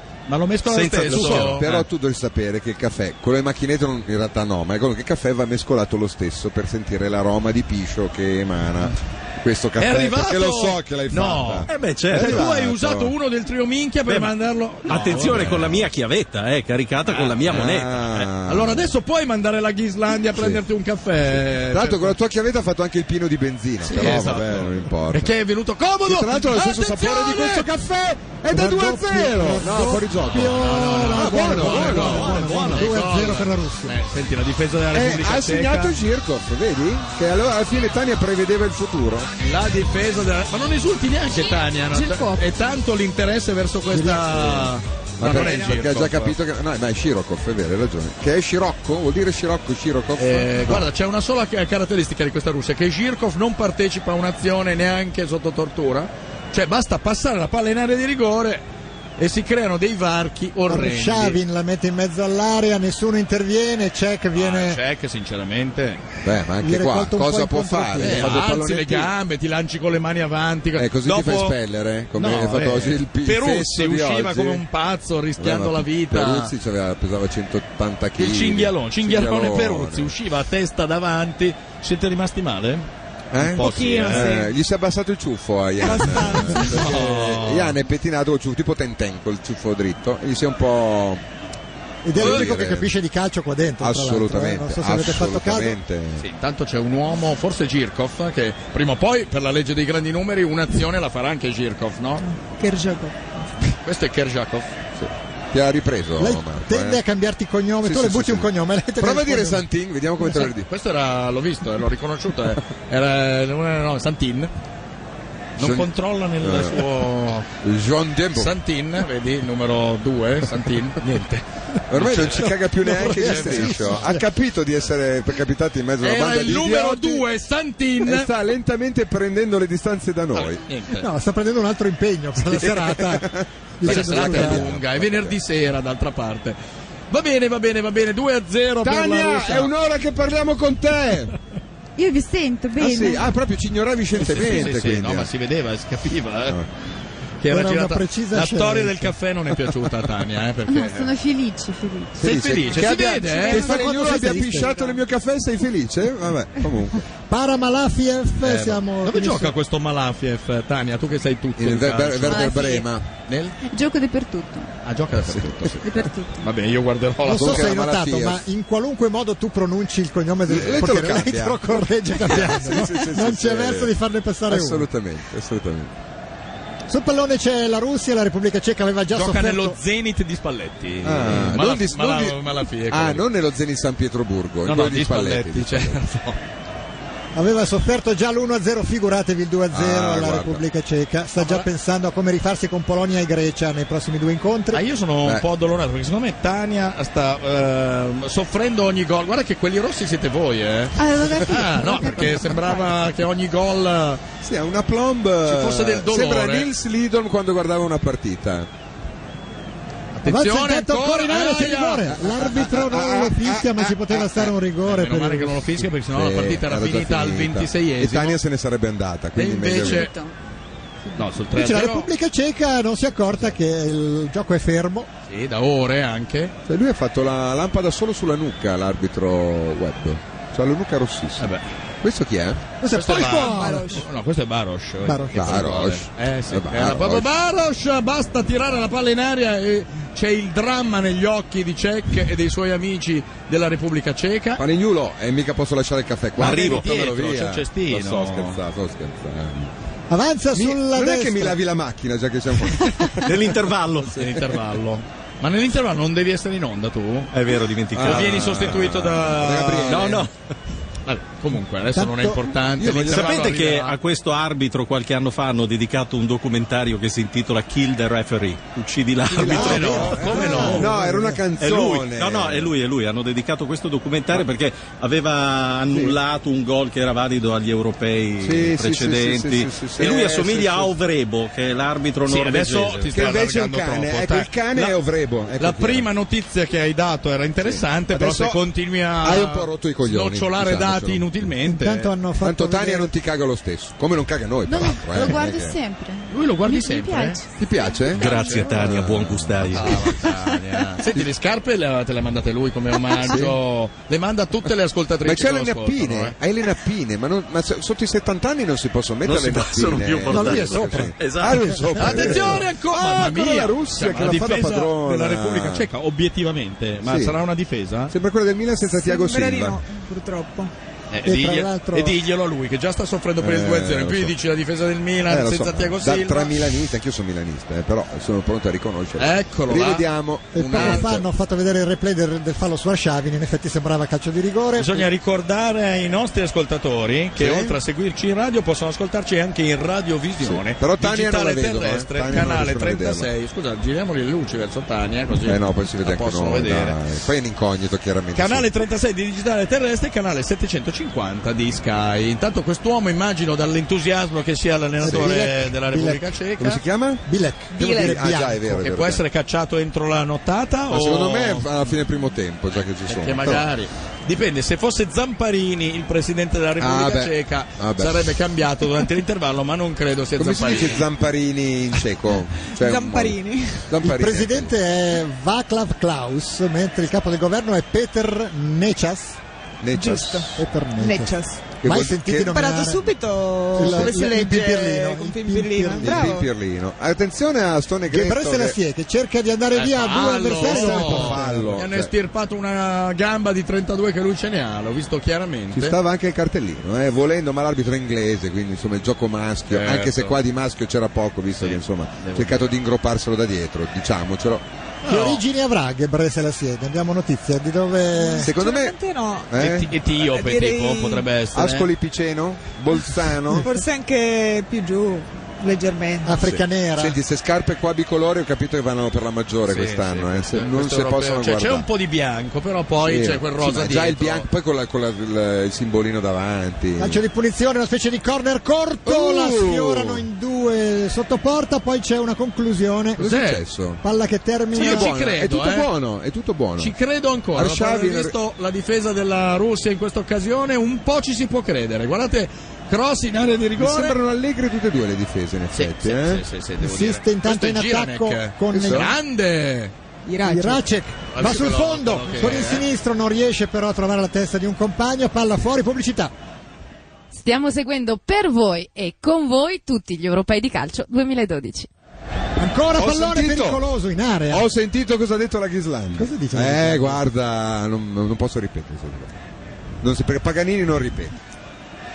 Ma lo mescola Senza lo stesso. zucchero. Però Eh. tu devi sapere che il caffè, quello di macchinetto non- in realtà no, ma quello che il caffè va mescolato lo stesso per sentire l'aroma di piscio che emana questo È caffè. arrivato. Perché lo so che l'hai No. fatta. Eh beh, Eh, certo. tu hai Esatto. usato uno del trio minchia per Beh, ma- mandarlo. Eh, No, Attenzione vabbè. con la mia chiavetta, eh, caricata con la mia moneta. eh. Ah. Allora adesso puoi mandare la Ghislandia a prenderti un caffè. Cioè, Tra l'altro con la tua chiavetta ha fatto anche il pieno di benzina, Sì, però esatto. vabbè, non importa. Perché è venuto comodo. Sì, tra l'altro ha lo stesso Attenzione! sapore di questo caffè è da 2 a 0. No, fuori gioco. Ah, buono, buono, buono, buono. 2-0 per la Russia. Eh, senti, la difesa della Eh, Repubblica ha segnato Ceca. Girkov, vedi? Che allora alla fine Tania prevedeva il futuro. La difesa della. Ma non esulti neanche Tania. no? Girkov. È tanto l'interesse verso questa. Ma Ma non è perché, perché ha già Girkov. capito che. No, ma è Scirokov, è vero, hai ragione. Che è Scirocco? Vuol dire Scirocco, Scirokov? Eh, No. Guarda, c'è una sola ca- caratteristica di questa Russia, che Girkov non partecipa a un'azione neanche sotto tortura, cioè basta passare la palla in area di rigore e si creano dei varchi orrendi. Shavin la mette in mezzo all'area, nessuno interviene, Cech viene... Ah, C'è che sinceramente... Beh, ma gli anche era qua colto un po' cosa in può contropiede. fare? Eh, Ha fatto il alzi pallone le in più. gambe, ti lanci con le mani avanti. Eh, così Dopo- ti fai spellere, come No, ha fatto eh, oggi il il Peruzzi fesso di usciva oggi. Eh, come un pazzo Vabbè, rischiando ma la vita. Peruzzi c'aveva- pesava 180 kg. Il cinghialone, cinghialone Peruzzi uscì usciva a testa davanti. Siete rimasti male? Eh? pochino, Eh, Gli si è abbassato il ciuffo a Ian. eh, perché Ian è pettinato col ciuffo, tipo Tentenco, il ciuffo dritto. e Gli si è un po'. Ed è Volevo l'unico che dire- capisce di calcio qua dentro. tra l'altro, eh. Non Assolutamente, so se avete fatto caso. assolutamente. Sì, intanto c'è un uomo, forse Girkov, che prima o poi, per la legge dei grandi numeri, un'azione la farà anche Girkov, no? Questo è Kerjakov. Ti ha ripreso. Lei Marco, tende eh. a cambiarti il cognome, Sì, tu sì, le sì, butti sì. un cognome. lei te ne Prova a dire risponde- Santin, vediamo come te lo ridi. Questo era, l'ho visto, eh, l'ho riconosciuto, eh. era eh, no, no, Santin. Non Bisogna- controlla nel Eh. Boh. suo Jean Dembo. Santin, vedi, numero 2, Santin, niente. Ormai non ci caga più neanche di vorrei- striscio. Ha capito di essere capitato in mezzo a una Era banda il di Eh, numero idioti 2, Santin. E sta lentamente prendendo le distanze da noi. Niente. No, sta prendendo un altro impegno per la serata. Questa Dicendo serata scusa. è lunga, è venerdì sera d'altra parte. Va bene, va bene, va bene, 2 a 0 per la Tania, Russia. è un'ora che parliamo con te. Io vi sento Ah, bene. sì. ah proprio ci ignoravi Sì, sì, sì, scientemente. sì, no, quindi. ma si vedeva, si capiva. eh, Ah. Che eh. era Era una girata- precisa la scelta. storia del caffè non è piaciuta a Tania, eh, No, perché sono felice, felice. sei Che felice, si abbia- vede, Che eh. Falegnolo Sei abbia triste. pisciato nel mio caffè, sei felice? Eh, Vabbè, comunque. Para Malafiev, Eh, siamo... Dove finisci- gioca questo Malafiev, Tania? Tu che sai tutto. Il di Ver- calcio. Ver- Werder Ah, sì. Brema. Nel- Gioco dappertutto. Ah, gioca dappertutto. sì. Dappertutto. Vabbè, io guarderò la Non so bocca se hai della notato, malattia. ma in qualunque modo tu pronunci il cognome del Lei te lo portiere, lei cambia. te lo corregge cambiando. Sì, no? sì, sì, sì, non sì. c'è verso di farne passare uno. Assolutamente, assolutamente. Sul pallone c'è la Russia, la Repubblica Ceca aveva già Gioca sofferto. nello Zenit di Spalletti. Ah, Mala- non di- Mala- non di- Malafiev, Ah, quello. non nello Zenit San Pietroburgo, in No, no, quello diciamo. di Spalletti, certo. Aveva sofferto già l'1-0, figuratevi il 2-0 Ah, alla guarda. Repubblica Ceca. Sta già ma- pensando a come rifarsi con Polonia e Grecia nei prossimi due incontri. Ah, io sono un Beh. po' addolorato perché secondo me Tania sta ehm, soffrendo ogni gol. Guarda che quelli rossi siete voi, eh. Avevo capito. Ah, no, perché sembrava che ogni gol. eh, Sì, ha una plomb. eh, Ci fosse del dolore. Sembra Nils Lidon quando guardava una partita. Avanza Attenzione, intanto ancora in area, c'è eh, aia! rigore. L'arbitro non lo fischia, ma ci poteva stare un rigore. Meno male per che non lo fischia perché sennò Eh, la partita era già finita al finita. 26esimo. E Tania se ne sarebbe andata, E quindi meglio invece. che- No, sul 3 Invece la Repubblica Ceca non si è accorta che il gioco è fermo. Sì, da ore anche. Cioè, lui ha fatto la lampada solo sulla nuca, l'arbitro web. Cioè, la nuca rossissima. Vabbè. Questo chi è? Questo è Questo è poi Bar- fuori. No, questo è Baros. Baros. Che Baros. parole. Eh sì, Eh, Baros. era proprio Baros, basta tirare la palla in aria e c'è il dramma negli occhi di Cech e dei suoi amici della Repubblica Ceca. Palignulo, e eh, mica posso lasciare il caffè qua. Ma arrivo Portamelo dietro, c'è il cestino. Lo so, scherzando, sto scherzando. Avanza sulla non è destra. che mi lavi la macchina già che siamo Nell'intervallo. Nell'intervallo. Ma nell'intervallo non devi essere in onda tu? È vero, O dimenticato. vieni sostituito da Gabriele. No, no. Vabbè, comunque adesso non è Tanto- importante. Io voglio- l'intervallo Sapete che arriverà. a questo arbitro qualche anno fa hanno dedicato un documentario che si intitola Kill the Referee, uccidi l'arbitro. Come no? Come no? No, era una È canzone. lui, no, no, è lui, è lui. Hanno dedicato questo documentario perché aveva annullato un gol che era valido agli europei Sì, sì, precedenti. sì, sì, sì, sì, sì. e lui Eh, assomiglia sì, a sì. Ovrebo, che è l'arbitro Sì, norvegese. adesso ti Che stai invece è un allargando cane. troppo. ecco, dai. il cane La- è Ovrebo. ecco la prima notizia che hai dato era interessante, però Adesso se continui a hai un po' rotto i coglioni, diciamo, snocciolare diciamocelo. dati inutilmente. Intanto hanno fatto Tanto Tania vedere- non ti caga lo stesso, come non caga noi, No, peraltro, eh, lo non è guardo che- sempre. Lui lo guardi Mi- mi sempre. piace. Ti piace? Grazie Tania, buon Ah, gustaio. eh? Senti, le scarpe le- te le ha mandate lui come omaggio, le manda a tutte le ascoltatrici. Ma c'è che le lo ascoltano, eh. eh. nappine, hai le nappine, ma, non- ma so- sotto i 70 anni non si possono mettere Non le si possono nappine. più Ma lui è portare. sopra. Esatto. Ah, lui è sopra. Attenzione ancora! Mamma Ah, ancora mia! la Russia Cioè, che la ma fa da difesa padrona. della Repubblica Ceca, obiettivamente, ma Sì. sarà una difesa? Sembra quella del Milan senza Tiago Sembra di Silva. no, purtroppo. Eh, E digli- tra l'altro- e diglielo a lui che già sta soffrendo per il Eh, 2-0. lo Qui so. dici la difesa del Milan Eh, lo so, senza Tiago da- Silva. Tra milanisti, anch'io sono milanista, eh, però sono pronto a riconoscere. Eccolo là. Rivediamo E un poco altro. fa eh, hanno fatto vedere il replay del, del fallo su Arshavin, in effetti sembrava calcio di rigore. Bisogna ricordare ai nostri ascoltatori che Sì. oltre a seguirci in radio possono ascoltarci anche in radiovisione. Sì. Però Tania non la digitale vedono, eh. terrestre, Tania non canale riescono a 36. Scusa, giriamo le luci verso Tania così Eh no, poi si vede la anche possono noi, vedere. dai. Poi è in incognito, chiaramente. Canale 36 di digitale terrestre e canale 750 di Sky. Intanto quest'uomo immagino dall'entusiasmo che sia l'allenatore Bilek, della Bilek. Repubblica Come si Ceca chiama? Bilek, devo Bilek. dire Ah, già, bianco. è vero. è che vero, può dai. essere cacciato entro la nottata Ma o secondo me è alla fine primo tempo, già che ci sono. Che Oh. magari dipende, se fosse Zamparini il presidente della Repubblica Ah, beh. Ceca Ah, beh. sarebbe cambiato durante l'intervallo, ma non credo sia Come si Zamparini. dice Zamparini in ceco? Cioè, un- Zamparini. Il Zamparini. presidente è Vaclav Klaus, mentre il capo del governo è Peter Nechas. Necas. Peter Nechas. Neccias. Che Mai vuol- sentito che- Ho imparato nominare? subito Il- come il- si il legge Pirlino, con il Pimpirlino. Pirlino. Il Pin Bravo. Pirlino. Attenzione a Stone Gebre Greco. se la che- sie, che cerca di andare via a due Eh, Fallo! avversari. fallo, non può. fallo. Mi hanno Cioè- estirpato una gamba di 32 che lui ce ne ha, l'ho visto chiaramente. Ci stava anche il cartellino, eh, volendo, ma l'arbitro è inglese, quindi insomma il gioco maschio, Certo. anche se qua di maschio c'era poco, visto che insomma ha cercato di ingropparselo da dietro, diciamocelo. Che No. origini avrà Gebre se la sie? Ne abbiamo notizia di dove... Secondo me, Sicuramente no. eh, E Etiope Direi- tipo potrebbe essere. eh? Ascoli Piceno, Bolzano. Forse anche più giù, leggermente. Africa nera. Senti, se scarpe qua bicolore ho capito che vanno per la maggiore quest'anno, eh, se Questo non si europeo. possono Cioè, guardare. C'è un po' di bianco, però poi Sì, c'è quel sì, rosa ma dietro. già il bianco, poi con, la- con la- il, il simbolino davanti. Calcio di punizione, una specie di corner corto, Uh. la sfiorano in due sotto porta, poi c'è una conclusione. Cosa Cos'è? è successo? Palla che termina. Sì, È io ci buono, Eh, credo, Cioè, è tutto eh. buono, è tutto buono. Ci credo ancora, dopo Arshavin- aver visto la difesa della Russia in questa occasione, un po' ci si può credere. Guardate, cross in area di Mi rigore. sembrano allegre tutte e due le difese, in Sì, effetti. sì, eh. sì, sì, sì, devo Insiste dire. intanto Questo è in attacco Giranek. con Questo- Grande! Irace. Iracek. Ah, Va sì, sul quello- fondo, quello che con è, il eh. sinistro non riesce però a trovare la testa di un compagno, palla fuori, pubblicità. Stiamo seguendo per voi e con voi tutti gli europei di calcio 2012. Ancora Ho pallone sentito. pericoloso in area. Ho sentito cosa ha detto la Ghislandi. Eh. Cosa dice la Ghislandi? Eh, guarda, non, non posso ripetere. se vuoi. Non si- perché Paganini non ripete.